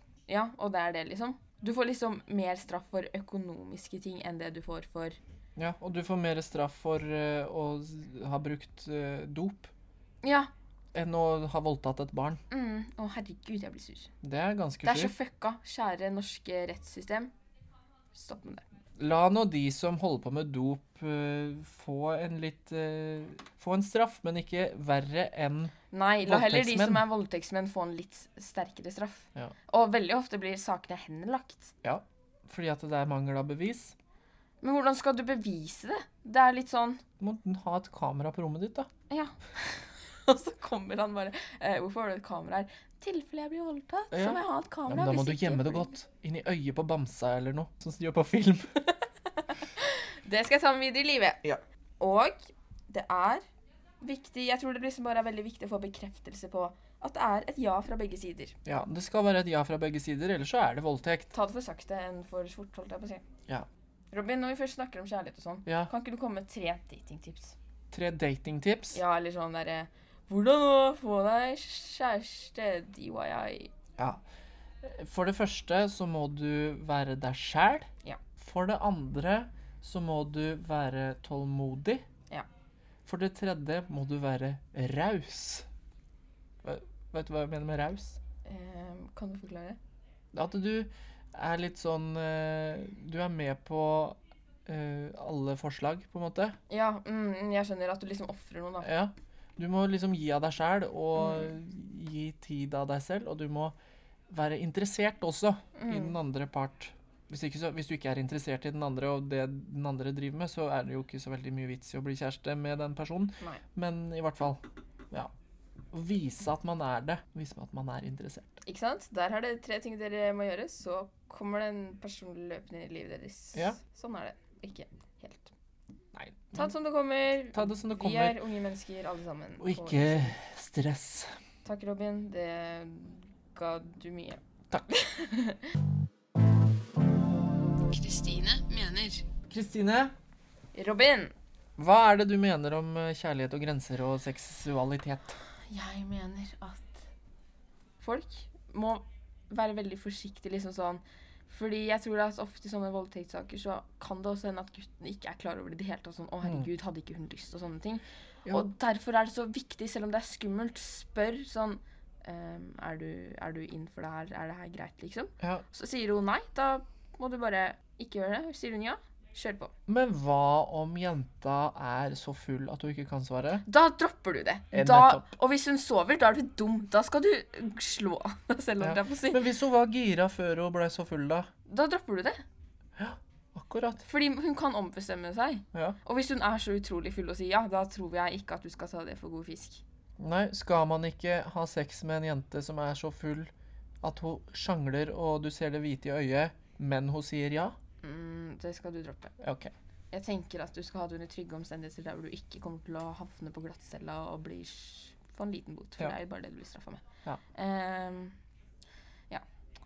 Ja, og det er det, liksom. Du får liksom mer straff for økonomiske ting enn det du får for Ja, og du får mer straff for eh, å s- ha brukt eh, dop Ja. enn å ha voldtatt et barn. Mm. Å, herregud, jeg blir sur. Det er ganske Det er så sjukt. fucka. Kjære norske rettssystem. Stopp med det. La nå de som holder på med dop eh, få en litt eh, Få en straff, men ikke verre enn Nei, la heller de som Voldtektsmenn. er voldtektsmenn, få en litt s- sterkere straff. Ja. Og veldig ofte blir sakene henlagt. Ja, fordi at det er mangel av bevis. Men hvordan skal du bevise det? Det er litt sånn Du må ha et kamera på rommet ditt, da. Ja. Og så kommer han bare eh, 'Hvorfor har du et kamera her?' 'Tilfelle jeg blir voldtatt, Ja. så må jeg ha et Ja, kamera.' men da må hvis du ikke gjemme det blir- godt. Inn i øyet på bamsa eller noe, sånn som de gjør på film. Det skal jeg ta med videre i livet. Ja. Og det er viktig Jeg tror det liksom bare er veldig viktig å få bekreftelse på at det er et ja fra begge sider. Ja, Det skal være et ja fra begge sider, ellers så er det voldtekt. Ta det for sakte enn for fort, holdt jeg på å si. Ja. Robin, når vi først snakker om kjærlighet og sånn, Ja, kan ikke du komme med tre datingtips? Tre datingtips. Ja, eller sånn derre Hvordan å få deg kjæreste, DYI. Ja. For det første så må du være deg sjæl. Ja. For det andre så må du være tålmodig. Ja. For det tredje må du være raus. Hva- Vet du hva jeg mener med raus? Ehm, kan du forklare? At du er litt sånn eh, Du er med på eh, alle forslag, på en måte. Ja, mm, jeg skjønner at du liksom ofrer noen, da. Ja. Du må liksom gi av deg sjæl, og Mm. gi tid av deg selv. Og du må være interessert også Mm. i den andre part. Hvis, ikke så, hvis du ikke er interessert i den andre og det den andre driver med, så er det jo ikke så veldig mye vits i å bli kjæreste med den personen. Nei. Men i hvert fall, ja. Å vise at man er det. Vise at man er interessert. Ikke sant? Der har det tre ting dere må gjøre, så kommer det en person løpende i livet deres. Ja. Sånn er det. Ikke helt. Nei. Ta det som det kommer. Ta det som det Vi kommer. er unge mennesker, alle sammen. Og ikke stress. Takk, Robin. Det ga du mye. Takk. Kristine mener Kristine, Robin! hva er det du mener om eh, kjærlighet og grenser og seksualitet? Jeg mener at folk må være veldig forsiktige, liksom sånn. Fordi jeg tror at ofte i sånne voldtektssaker så kan det også hende at guttene ikke er klar over det i det hele tatt. Sånn 'Å, herregud, hadde ikke hun lyst?' og sånne ting. Ja. Og derfor er det så viktig, selv om det er skummelt, spør sånn ehm, er, du, 'Er du inn for det her? Er det her greit?' liksom. Ja. Så sier hun nei, da må du bare ikke gjøre det. Sier hun ja, kjør på. Men hva om jenta er så full at hun ikke kan svare? Da dropper du det. Eh, Da, nettopp. og hvis hun sover, da er du dum. Da skal du slå deg selv, om Ja. det er på å si. Men hvis hun var gira før hun ble så full, da? Da dropper du det. Akkurat. Fordi hun kan ombestemme seg. Ja. Og hvis hun er så utrolig full og sier ja, da tror jeg ikke at du skal ta det for god fisk. Nei, skal man ikke ha sex med en jente som er så full at hun sjangler og du ser det hvite i øyet, men hun sier ja? Mm, det skal du droppe. OK. Jeg tenker at du skal ha det under trygge omstendigheter der hvor du ikke kommer til å havne på glattcella og bli s- få en liten bot, for Ja. det er jo bare det du blir straffa med. Ja. Ehm, ja.